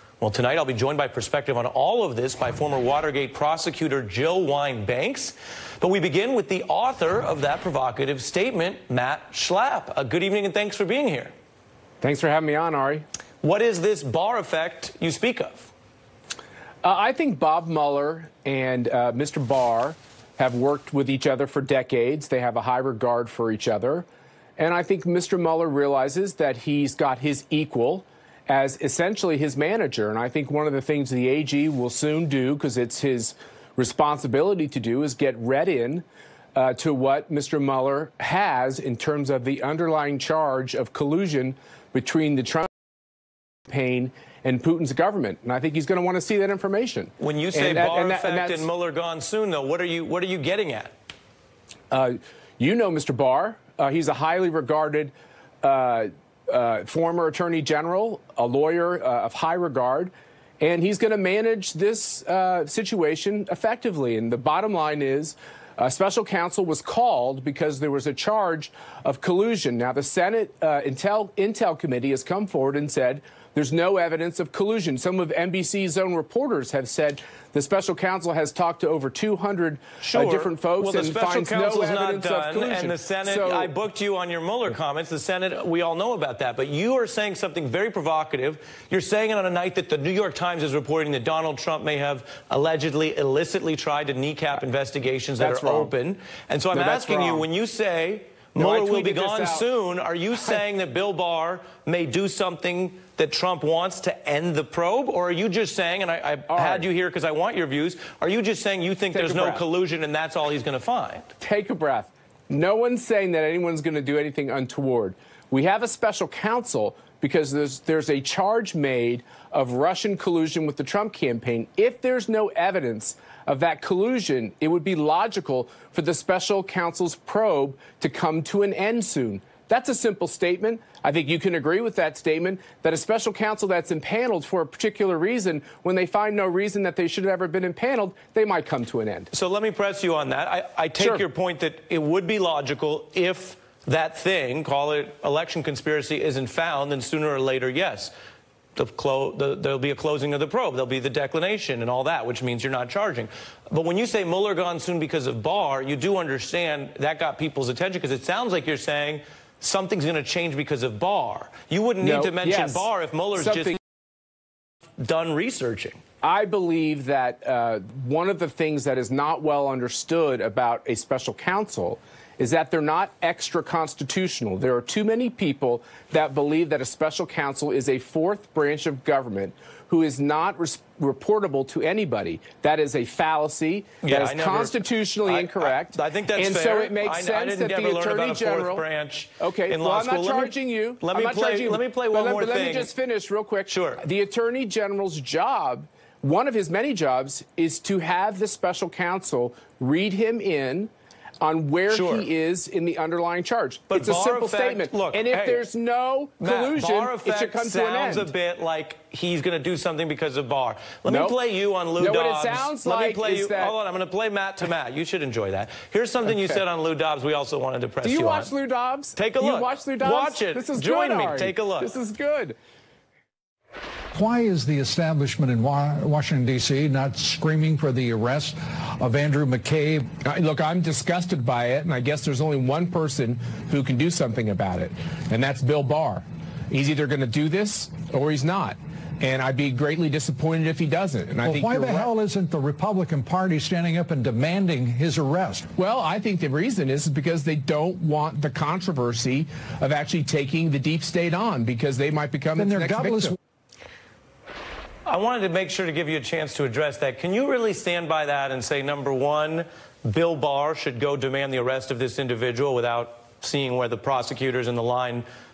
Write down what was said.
Well, tonight I'll be joined by perspective on all of this by former Watergate prosecutor Jill Wine-Banks. But we begin with the author of that provocative statement, Matt Schlapp. Uh, good evening and thanks for being here. Thanks for having me on, Ari. What is this Barr effect you speak of? Uh, I think Bob Mueller and uh, Mr. Barr have worked with each other for decades. They have a high regard for each other. And I think Mr. Mueller realizes that he's got his equal as essentially his manager. And I think one of the things the AG will soon do, because it's his responsibility to do, is get read in uh, to what Mr. Mueller has in terms of the underlying charge of collusion between the Trump campaign and Putin's government. And I think he's going to want to see that information. When you say and Barr and effect and, and, Mueller gone soon, though, what are you what are you getting at? Uh, you know Mr. Barr. Uh, he's a highly regarded uh, uh, former attorney general, a lawyer uh, of high regard, and he's going to manage this uh, situation effectively. And the bottom line is, a special counsel was called because there was a charge of collusion. Now, the Senate uh, Intel, Intel Committee has come forward and said there's no evidence of collusion. Some of NBC's own reporters have said the special counsel has talked to over 200 uh, sure. uh, different folks well, and finds no evidence done, of collusion. And the Senate, so, I booked you on your Mueller comments. The Senate, we all know about that. But you are saying something very provocative. You're saying it on a night that the New York Times is reporting that Donald Trump may have allegedly, illicitly tried to kneecap investigations that are wrong. open. And so I'm no, asking you, when you say no, Mueller will be gone soon. Are you saying that Bill Barr may do something that Trump wants to end the probe? Or are you just saying, and I, I had you here because I want your views, are you just saying you think Take there's no collusion and that's all he's going to find? Take a breath. No one's saying that anyone's going to do anything untoward. We have a special counsel because there's, there's a charge made of Russian collusion with the Trump campaign. If there's no evidence of that collusion, it would be logical for the special counsel's probe to come to an end soon. That's a simple statement. I think you can agree with that statement that a special counsel that's impaneled for a particular reason, when they find no reason that they should have ever been impaneled, they might come to an end. So let me press you on that. I, I take sure. your point that it would be logical if that thing, call it election conspiracy, isn't found, then sooner or later, yes, the the, there'll be a closing of the probe. There'll be the declination and all that, which means you're not charging. But when you say Mueller gone soon because of Barr, you do understand that got people's attention because it sounds like you're saying something's going to change because of Barr. You wouldn't no, need to mention yes. Barr if Mueller's just done researching. I believe that uh, one of the things that is not well understood about a special counsel is that they're not extra constitutional. There are too many people that believe that a special counsel is a fourth branch of government who is not res- reportable to anybody. That is a fallacy. Yeah, that is never, constitutionally I, incorrect. I, I, think that's and fair. so it makes I, sense that the attorney general. branch okay, in well, law I'm school. not charging me, you. Let me I'm play. Charging, let me play one more let, thing. Let me just finish real quick. Sure. The attorney general's job. One of his many jobs is to have the special counsel read him in on where sure. he is in the underlying charge. But it's a simple effect, statement. Look, and if hey, there's no collusion, Matt, it should come to an end. sounds a bit like he's going to do something because of Barr. Let nope. me play you on Lou no, Dobbs. What it sounds Let like me play you. That... Hold on, I'm going to play Matt to Matt. You should enjoy that. Here's something okay. you said on Lou Dobbs. We also wanted to press you. Do you, you watch on. Lou Dobbs? Take a look. You watch Lou Dobbs? Watch it. This is Join good, me. Ari. Take a look. This is good. Why is the establishment in Washington, D.C. not screaming for the arrest of Andrew McCabe? Look, I'm disgusted by it, and I guess there's only one person who can do something about it, and that's Bill Barr. He's either going to do this or he's not. And I'd be greatly disappointed if he doesn't. And well, I think why the right. hell isn't the Republican Party standing up and demanding his arrest? Well, I think the reason is because they don't want the controversy of actually taking the deep state on because they might become then its next gutless. victim. I wanted to make sure to give you a chance to address that. Can you really stand by that and say, number one, Bill Barr should go demand the arrest of this individual without seeing where the prosecutors and the line